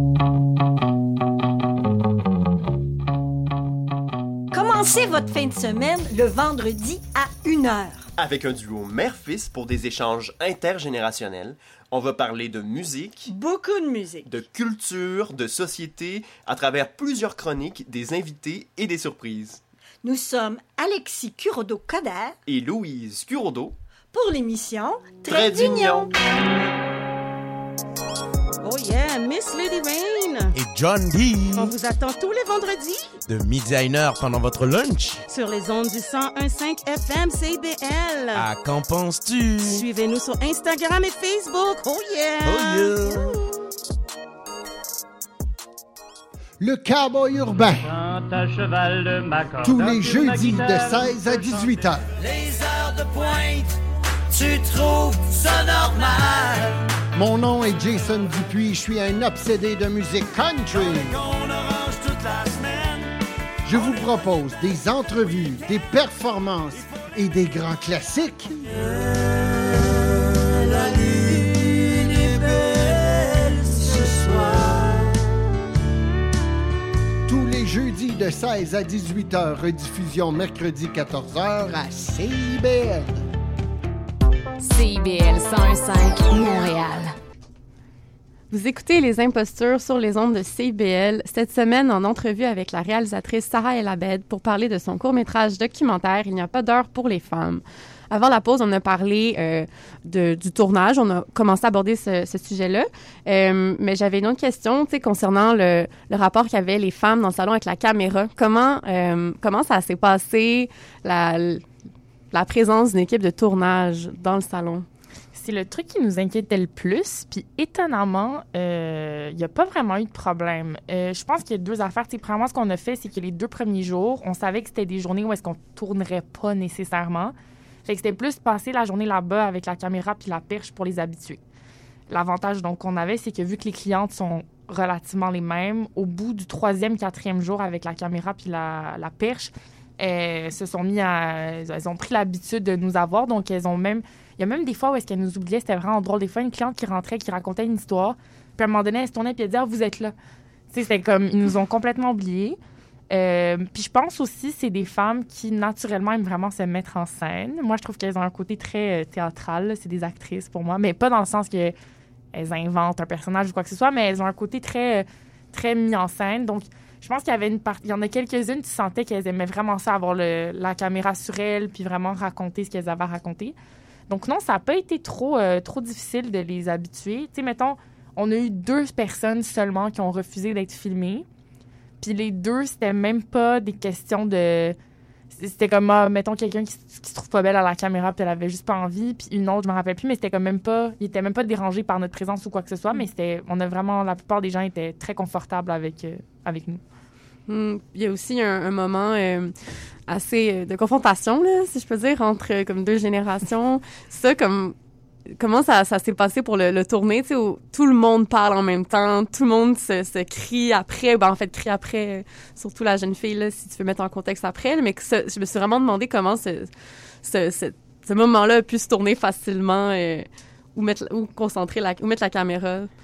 Commencez votre fin de semaine le vendredi à 1h. Avec un duo mère-fils pour des échanges intergénérationnels, on va parler de musique, Beaucoup de musique. de culture, de société, à travers plusieurs chroniques, des invités et des surprises. Nous sommes Alexis Curodo-Coder Et Louise Curodo, pour l'émission Trait d'Union. Oh yeah, Miss Lady Rain. John D. On vous attend tous les vendredis De midi à une heure pendant votre lunch. sur les ondes du 101.5 FM CBL. À qu'en penses-tu? Suivez-nous sur Instagram et Facebook. Oh yeah! Oh yeah! Le cowboy urbain. à cheval de ma corde. Tous les jeudis de guitare, 16 à 18 heures. Les heures de pointe, tu trouves ça normal? Mon nom est Jason Dupuis, je suis un obsédé de musique country. Je vous propose des entrevues, des performances et des grands classiques. La lune est belle ce soir. Tous les jeudis de 16 à 18 heures, rediffusion mercredi 14 heures à CIBL. CIBL 105 Montréal. Vous écoutez Les Impostures sur les ondes de CIBL, cette semaine en entrevue avec la réalisatrice Sarah El Abed pour parler de son court-métrage documentaire Il n'y a pas d'heure pour les femmes. Avant la pause, on a parlé euh, de- du tournage, on a commencé à aborder ce, sujet-là, Euh, mais j'avais une autre question concernant le, le rapport qu'avaient les femmes dans le salon avec la caméra. Comment, euh, comment ça s'est passé, la, la présence d'une équipe de tournage dans le salon? C'est le truc qui nous inquiétait le plus. Puis étonnamment, il n'y a pas vraiment eu de problème. Euh, je pense qu'il y a deux affaires. Sais, premièrement, ce qu'on a fait, c'est que les deux premiers jours, on savait que c'était des journées où est-ce qu'on tournerait pas nécessairement. Fait que c'était plus passer la journée là-bas avec la caméra puis la perche pour les habitués. L'avantage donc qu'on avait, c'est que vu que les clientes sont relativement les mêmes, au bout du troisième, quatrième jour avec la caméra puis la perche, elles se sont mis à... Elles ont pris l'habitude de nous avoir, donc elles ont même... Il y a même des fois où est-ce qu'elles nous oubliaient, c'était vraiment drôle. Des fois, une cliente qui rentrait, qui racontait une histoire, puis à un moment donné, elle se tournait puis elle disait « Ah, vous êtes là ». Tu c'était comme... Ils nous ont complètement oubliés. Euh, puis je pense aussi c'est des femmes qui naturellement aiment vraiment se mettre en scène. Moi, je trouve qu'elles ont un côté très euh, théâtral. C'est des actrices pour moi, mais pas dans le sens que elles inventent un personnage ou quoi que ce soit, mais elles ont un côté très, euh, très mis en scène. Donc, je pense qu'il y avait une il y en a quelques-unes, tu sentais qu'elles aimaient vraiment ça, avoir la caméra sur elles, puis vraiment raconter ce qu'elles avaient à raconter. Donc non, ça n'a pas été trop, euh, trop difficile de les habituer. Tu sais, mettons, on a eu deux personnes seulement qui ont refusé d'être filmées. Puis les deux, c'était même pas des questions de... C'était comme, ah, mettons, quelqu'un qui, se trouve pas belle à la caméra, puis elle avait juste pas envie. Puis une autre, je me rappelle plus, mais c'était comme même pas... Il était même pas dérangé par notre présence ou quoi que ce soit, mais c'était... On a vraiment... La plupart des gens étaient très confortables avec, euh, avec nous. Hmm, Il y a aussi un, un moment euh, assez euh, de confrontation, là, si je peux dire, entre comme deux générations. ça, comme comment ça, s'est passé pour le, le sais, où tout le monde parle en même temps, tout le monde se, crie après, ben en fait crie après, euh, surtout la jeune fille si tu veux mettre en contexte après, là, mais je me suis vraiment demandé comment ce, moment-là a pu se tourner facilement, euh, où concentrer où mettre la caméra.